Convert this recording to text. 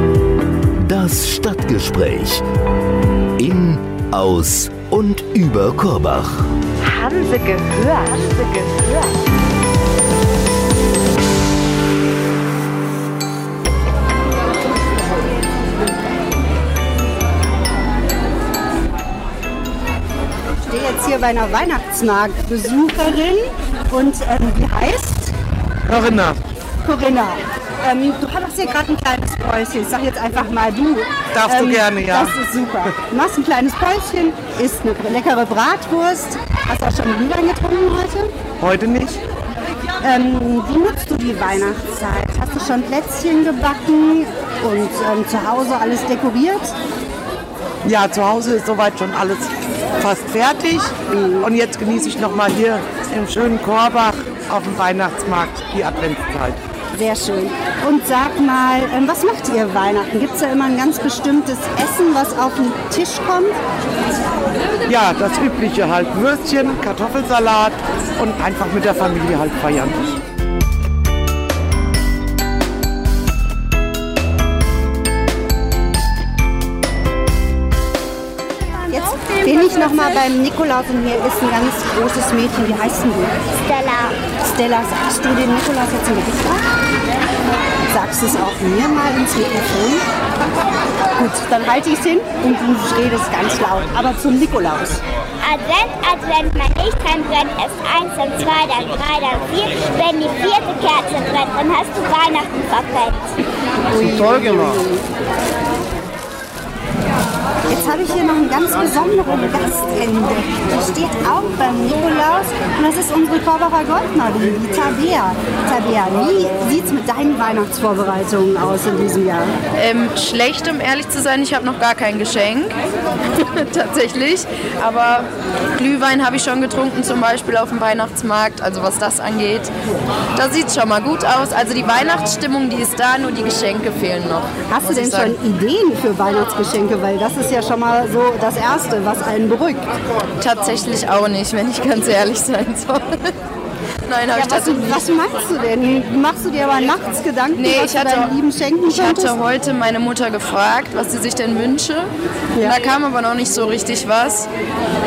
Das Stadtgespräch. In, aus und über Korbach. Haben Sie gehört? Haben Sie gehört? Ich stehe jetzt hier bei einer Weihnachtsmarktbesucherin und ähm, die heißt Corinna, Corinna. Ähm, du hast hier gerade ein kleines Päuschen. Ich sag jetzt einfach mal du. Darfst du gerne, ja. Das ist super. Du machst ein kleines Päuschen, isst eine leckere Bratwurst. Hast auch schon Glühwein getrunken heute? heute nicht. Ähm, wie nutzt du die Weihnachtszeit? Hast du schon Plätzchen gebacken und ähm, zu Hause alles dekoriert? Ja, zu Hause ist soweit schon alles fast fertig. Und jetzt genieße ich nochmal hier im schönen Korbach auf dem Weihnachtsmarkt die Adventszeit. Sehr schön. Und sag mal, ähm, was macht ihr Weihnachten? Gibt es da immer ein ganz bestimmtes Essen, was auf den Tisch kommt? Ja, das übliche halt Würstchen, Kartoffelsalat und einfach mit der Familie halt feiern. Bin ich noch mal beim Nikolaus und hier ist ein ganz großes Mädchen. Wie heißt denn du? Stella. Stella, sagst du dem Nikolaus jetzt ein ab? Sagst es auch mir mal ins Mikrofon? Gut, dann halte ich es hin und du redest ganz laut. Aber zum Nikolaus. Advent, Advent, mein Lichtlein brennt. Erst eins, dann zwei, dann drei, dann vier. Wenn die vierte Kerze brennt, dann hast du Weihnachten verpennt. Toll gemacht. Jetzt habe ich hier noch einen ganz besonderen Gast entdeckt. Die steht auch beim Nikolaus und das ist unsere Korbacher Goldmarie, die Tabea. Tabea, wie sieht es mit deinen Weihnachtsvorbereitungen aus in diesem Jahr? Ähm, schlecht, um ehrlich zu sein. Ich habe noch gar kein Geschenk. Tatsächlich. Aber Glühwein habe ich schon getrunken, zum Beispiel auf dem Weihnachtsmarkt. Also was das angeht. Da sieht es schon mal gut aus. Also die Weihnachtsstimmung, die ist da, nur die Geschenke fehlen noch. Hast du denn schon Ideen für Weihnachtsgeschenke? Weil das ist ja schon mal so das Erste, was einen beruhigt. Tatsächlich auch nicht, wenn ich ganz ehrlich sein soll. Nein, habe Ja, ich was, tatsächlich was meinst du denn? Machst du dir aber nachts Gedanken, Nee, was ich hatte- du deinen Lieben schenken Ich könntest? hatte heute meine Mutter gefragt, was sie sich denn wünsche. Ja. Da kam aber noch nicht so richtig was.